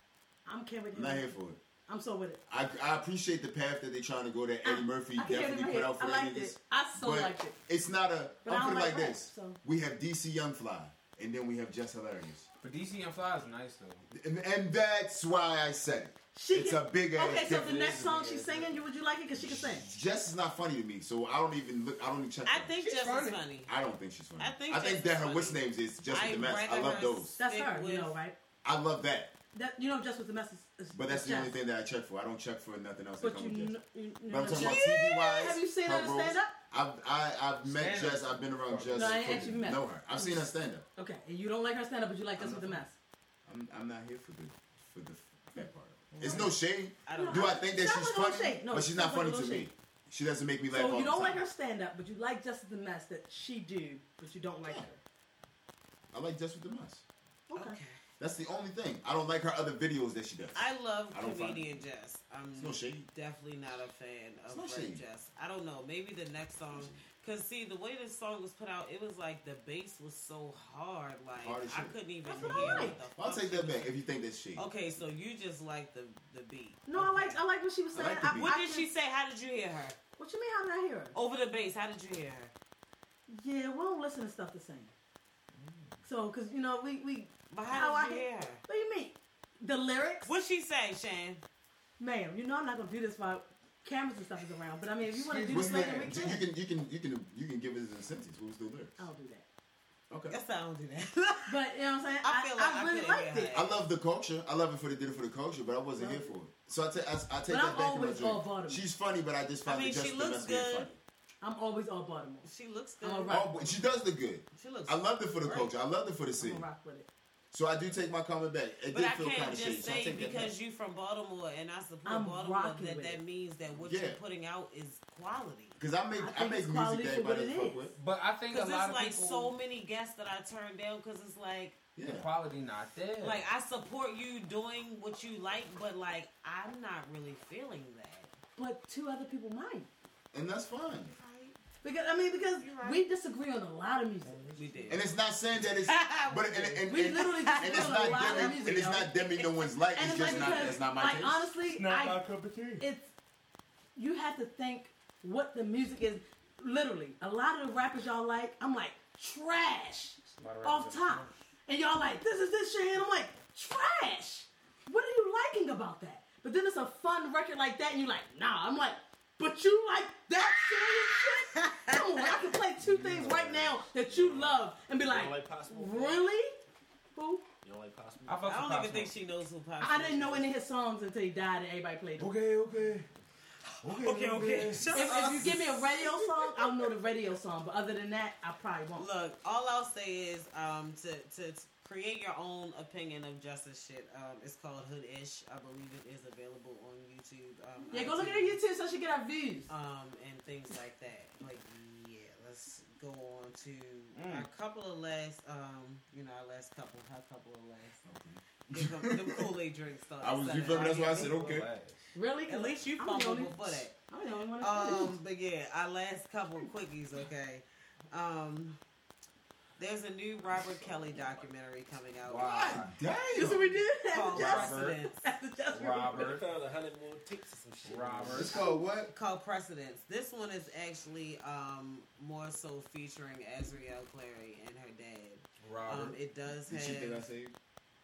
I'm can't wait to I'm hear not here for it. I'm so with it. I, I appreciate the path that they're trying to go. That Eddie I- Murphy I can hear it in definitely my put out for I that liked niggas. it. I so but liked it. it's not a. But I I'm putting it like like rap, this. so- We have DC Young Fly, and then we have Jess Hilarious, But DC and Fly is nice though. and, and that's why I said it. She it's can- a big ass Okay, so the next song she's singing, you would you like it because she can sing? Jess is not funny to me, so I don't even look. I don't even check. I her. think She's Jess funny. is funny. I don't think she's funny. I think I think Jess that is her funny. what's names is Jess with I'd the mess. I love those. That's Stick her, you know, right? I love that, That you know, just with the message. But that's is the only thing that I check for. I don't check for nothing else. But that you, comes with kn- Jess. you, you But I'm know talking about Jess. TV wise. Have you seen her stand up? I've I, I've met Stand-up. Jess. I've been around Jess. No, I ain't actually met. Know her. I've seen her stand up. Okay, and you don't like her stand up, but you like Jess with the mess. I'm, I'm not here for the for the that part. It's no shade. I don't. Do know. I think that she's not like a funny? shade. No, but she's not not funny to shade. me. She doesn't make me laugh So all you don't time. like her stand up, but you like Jess with the mess that she do, but you don't like her. I like Jess with the mess. Okay. Okay. That's the only thing. I don't like her other videos that she does. I love I don't find- comedian Jess. I'm It's no shade. definitely not a fan of no Jess. I don't know. Maybe the next song. Cause see, the way this song was put out, it was like the bass was so hard, like Hard I couldn't even That's hear what I what like. the I'll take that back if you think that's shade. Okay, so you just like the the beat. No, I like I like what she was I saying. like the beat. What I did can- she say? How did you hear her? What you mean? How did I hear her? Over the bass, how did you hear her? Yeah, we don't listen to stuff the same. So, cause you know we we. But How how, I did you hear- hear her? What do you mean? The lyrics, What she say, Shane? ma'am. You know I'm not gonna do this while cameras and stuff is around. But I mean, if you want to do What's this the- later, we you can. can you can you can you can give us a sentence. Who's the lyrics? I'll do that. Okay. Guess I don't do that. But you know what I'm saying? I feel like I really couldn't liked it. I love the culture. I love it for the did it for the culture, but I wasn't here for it. So I take I, I take But that I'm back. in my always all Baltimore. She's funny, but I just I found mean, it just she looks good. funny. I'm always all Baltimore. she looks good. I'm a rock. Oh, but she does look good. She looks. I loved it for the Right. culture. I loved it for the I'm rock with it. So I do take my comment back. It But did I feel kind can't of shady. just So say take that back. because you're from Baltimore and I support I'm Baltimore that that means that what Yeah. you're putting out is quality. Because I make I I, make music quality that for everybody fuck with. But I think a lot there's of like people, so many guests that I turn down because it's like, Yeah. the quality not there. like I support you doing what you like, but like I'm not really feeling that. But two other people might. And that's fine. Because I mean, because right. we disagree on a lot of music. We did. And it's not saying that it's but and, and, We and, literally and disagree it's on not a lot of demi, music. and it's not demi no one's like it's it's just like not because, that's not my like taste. honestly, I, cup of tea. it's you have to think what the music is. Literally, a lot of the rappers y'all like, I'm like trash off top, and y'all like this is this shit, and I'm like trash. What are you liking about that? But then it's a fun record like that, and you're like, nah. I'm like, but you like that serious shit? Come on, I can play two things right now that you love, and be like, like really? Who? You don't like possible? I, I don't Pop even think she knows who Pop I didn't know any of his songs until he died, and everybody played them. Okay, okay. Okay, okay. Shut If, if you give me a radio song, I'll know the radio song. But other than that, I probably won't. Look, all I'll say is um, to, to, to create your own opinion of justice shit. Um, it's called Hoodish. I believe it is available on YouTube. Um, Yeah, go look at her iTunes, YouTube so she get our views. Um, and things like that. Like, yeah, let's go on to Mm. our couple of last, um, you know, our last couple, our couple of last. Give them, them Kool-Aid drinks started. I was you selling feel me? That's why I right said okay. Really? At least you I'm the fumbled before that. I'm the only one Um, but yeah, our last couple quickies, okay. Um, there's a new Robert Kelly documentary coming out Wow. Damn. This what we did at called the Just. Precedence. At the Just. They Robert. found a hundred more tapes or some shit. Robert. It's called what? Called Precedence. This one is actually um, more so featuring Azriel Clary and her dad. Robert. Um, it does The shit that I have say?